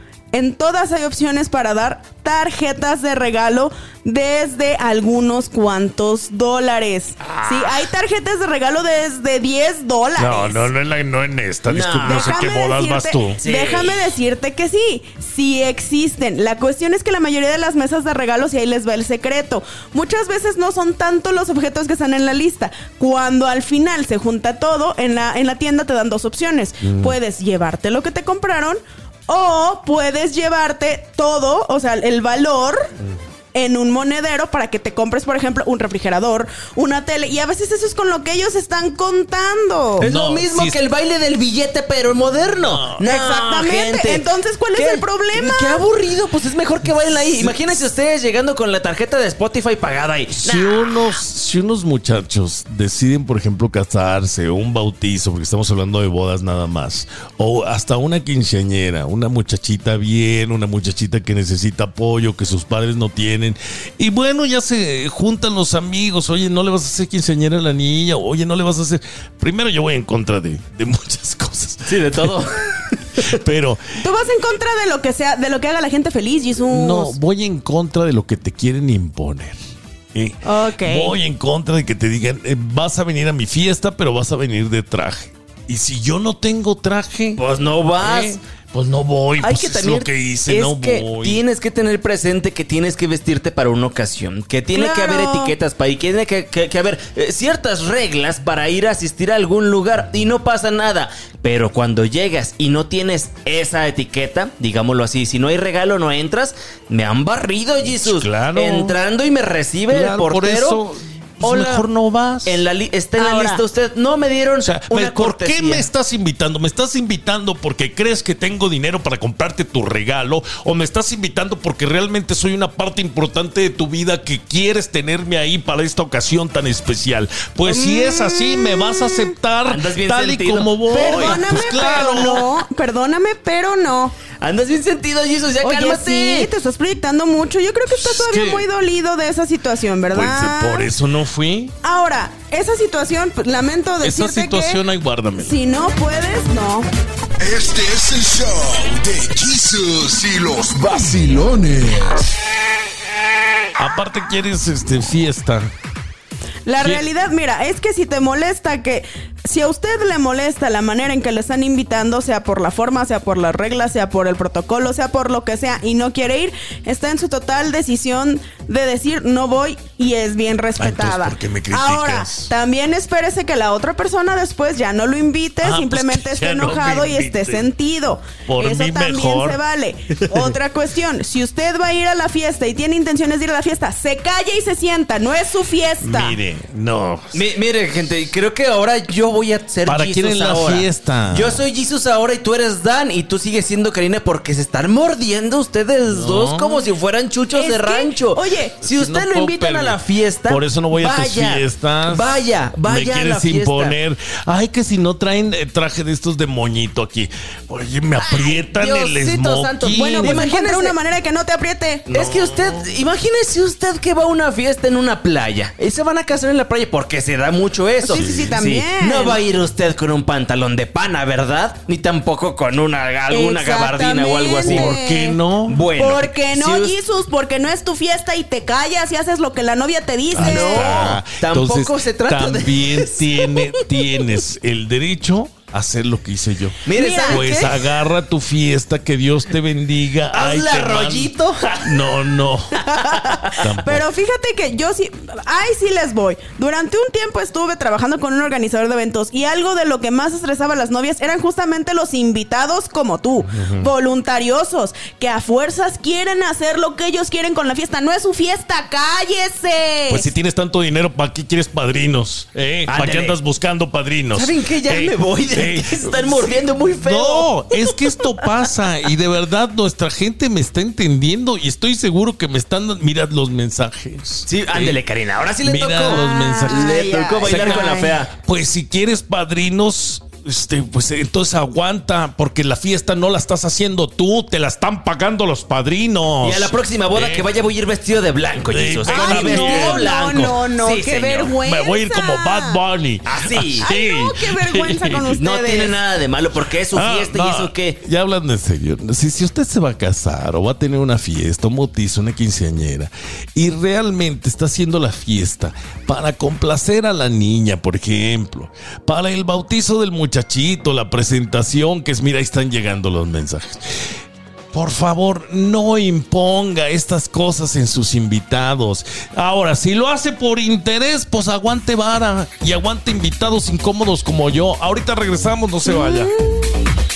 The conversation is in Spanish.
en todas hay opciones para dar tarjetas de regalo desde algunos cuantos dólares. Ah. Sí, hay tarjetas de regalo desde 10 dólares. No, no, no en, la- no en esta. No. disculpa, no sé qué Déjame bodas vas tú. decirte- Déjame decirte que sí, sí existen. La cuestión es que la mayoría de las mesas de regalos, y ahí les va el secreto, muchas veces no son tanto los objetos que están en la lista. Cuando al final se junta todo, en la, en la tienda te dan dos opciones. Mm. Puedes llevarte lo que te compraron o puedes llevarte todo, o sea, el valor Mm. en un monedero para que te compres, por ejemplo, un refrigerador, una tele. Y a veces eso es con lo que ellos están contando. Es lo No, mismo sí. que el baile del billete, pero moderno. No, Exactamente. gente. Entonces, ¿cuál es Qué- el problema? Qué aburrido. Pues es mejor que bailen ahí. Imagínense ustedes llegando con la tarjeta de Spotify pagada ahí. Si unos, si unos muchachos deciden, por ejemplo, casarse, un bautizo, porque estamos hablando de bodas nada más, o hasta una quinceañera, una muchachita bien, una muchachita que necesita apoyo, que sus padres no tienen, y bueno, ya se juntan los amigos, oye, no le vas a hacer quinceañera a la niña, oye, no le vas a hacer... Primero yo voy en contra de, de muchas cosas, Sí, de todo. pero... Tú vas en contra de lo que sea, de lo que haga la gente feliz, Jesús. No, voy en contra de lo que te quieren imponer. ¿sí? Ok. Voy en contra de que te digan, eh, vas a venir a mi fiesta, pero vas a venir de traje. Y si yo no tengo traje, pues no vas. ¿eh? pues no voy. Hay pues que es también lo que hice, es no que voy. Tienes que tener presente que tienes que vestirte para una ocasión, que tiene que Claro. haber etiquetas para y tiene que, que- que haber eh, ciertas reglas para ir a asistir a algún lugar y no pasa nada. Pero cuando llegas y no tienes esa etiqueta, digámoslo así, si no hay regalo no entras, me han barrido, Jesús. Claro. Entrando y me recibe el Claro, portero. por eso, pues, Hola. mejor no vas. En la li- está en la Ahora. lista usted. No me dieron O sea, una me- ¿por qué cortesía. me estás invitando? ¿Me estás invitando porque crees que tengo dinero para comprarte tu regalo? ¿O me estás invitando porque realmente soy una parte importante de tu vida que quieres tenerme ahí para esta ocasión tan especial? Pues si es así, me vas a aceptar Mm. Andas bien tal y sentido. como voy. Perdóname, Pues claro. pero no. Perdóname, pero no. Andas bien sentido, Jesús, ya Oye, cálmate. sí, te estás proyectando mucho. Yo creo que estás Es todavía que- muy dolido de esa situación, Pues ¿verdad? por eso no fui. Ahora, esa situación, pues, lamento decirte Esa situación que ahí guárdame. si no puedes, no. Este es el show de Jesus y los vacilones. Aparte quieres este fiesta. La Sí. realidad, mira, es que si te molesta que, si a usted le molesta la manera en que le están invitando, sea por la forma, sea por las reglas, sea por el protocolo, sea por lo que sea, y no quiere ir, está en su total decisión de decir no voy y es bien respetada. Ah, ¿por qué me criticas? Ahora, también espérese que la otra persona después ya no lo invite, Ah, pues simplemente que esté ya no me enojado y esté invite. sentido. Por Eso mí también mejor. se vale. Otra cuestión, si usted va a ir a la fiesta y tiene intenciones de ir a la fiesta, se calla y se sienta, no es su fiesta. Mire, no. Mi- mire, gente, creo que ahora yo voy a ser ¿Para Jesus quién es la ahora. fiesta? Yo soy Jesus ahora y tú eres Dan y tú sigues siendo Karina porque se están mordiendo ustedes dos como si fueran chuchos Es de que, rancho. oye, si No usted lo puedo invitan a la perder. fiesta, Por eso no voy a tus vaya, fiestas. Vaya, Me vaya a quieres la fiesta. imponer. Ay, que si no traen eh, traje de estos de moñito aquí. Oye, me aprietan el Diosito smoking. santo. Bueno, pues Imagínese. encuentra una manera de que no te apriete. Es que usted, imagínese usted que va a una fiesta en una playa y se van a casar en la playa porque se da mucho eso. Sí, sí, sí, también. No va a ir usted con un pantalón de pana, ¿verdad? Ni tampoco con una alguna gabardina o algo así. Exactamente. ¿Por qué no? pues, este, Bueno, porque no, si us- Jesus, porque no es tu fiesta y te callas y haces lo que la novia te dice. Ahí Ah, está. tampoco se trata de también tiene, tienes el derecho a hacer lo que hice yo. Mire, Mira, ¿sabe Pues qué? agarra tu fiesta, que Dios te bendiga. Ay, Hazla te mando- rollito. No, no. Tampoco. Pero fíjate que yo sí, ahí sí les voy. Durante un tiempo estuve trabajando con un organizador de eventos y algo de lo que más estresaba a las novias eran justamente los invitados como tú, voluntariosos, que a fuerzas quieren hacer lo que ellos quieren con la fiesta. No es su fiesta, cállese. Pues si tienes tanto dinero, ¿para qué quieres padrinos? ¿Eh? ¿Para qué Ándale. andas buscando padrinos? ¿Saben qué? Ya Eh, me voy de eh, aquí. Se Están mordiendo muy feo. No, es que esto pasa y de verdad nuestra gente me está entendiendo y estoy seguro que me están... Mirad los mensajes. Sí, ándele, Karina. Ahora sí le Mira tocó. los mensajes. Le tocó bailar con la fea. Pues si quieres padrinos, este, pues entonces aguanta, porque la fiesta no la estás haciendo tú, te la están pagando los padrinos. Y a la próxima boda Eh. que vaya voy a ir vestido de blanco, Sí, Jesús. pero Con no, mi vestido no, blanco. Ah, no, no, Sí, qué señor. vergüenza. Me voy a ir como Bad Bunny. Así. Ay, no, qué vergüenza con ustedes. No tiene nada de malo porque es su Ah, fiesta y no, eso qué. Ya hablando en serio, si, si usted se va a casar o va a tener una fiesta, un bautizo, una quinceañera, y realmente está haciendo la fiesta para complacer a la niña, por ejemplo, para el bautizo del muchachito, la presentación, que es, mira, ahí están llegando los mensajes. Por favor, no imponga estas cosas en sus invitados. Ahora, si lo hace por interés, pues aguante vara y aguante invitados incómodos como yo. Ahorita regresamos, no se vaya.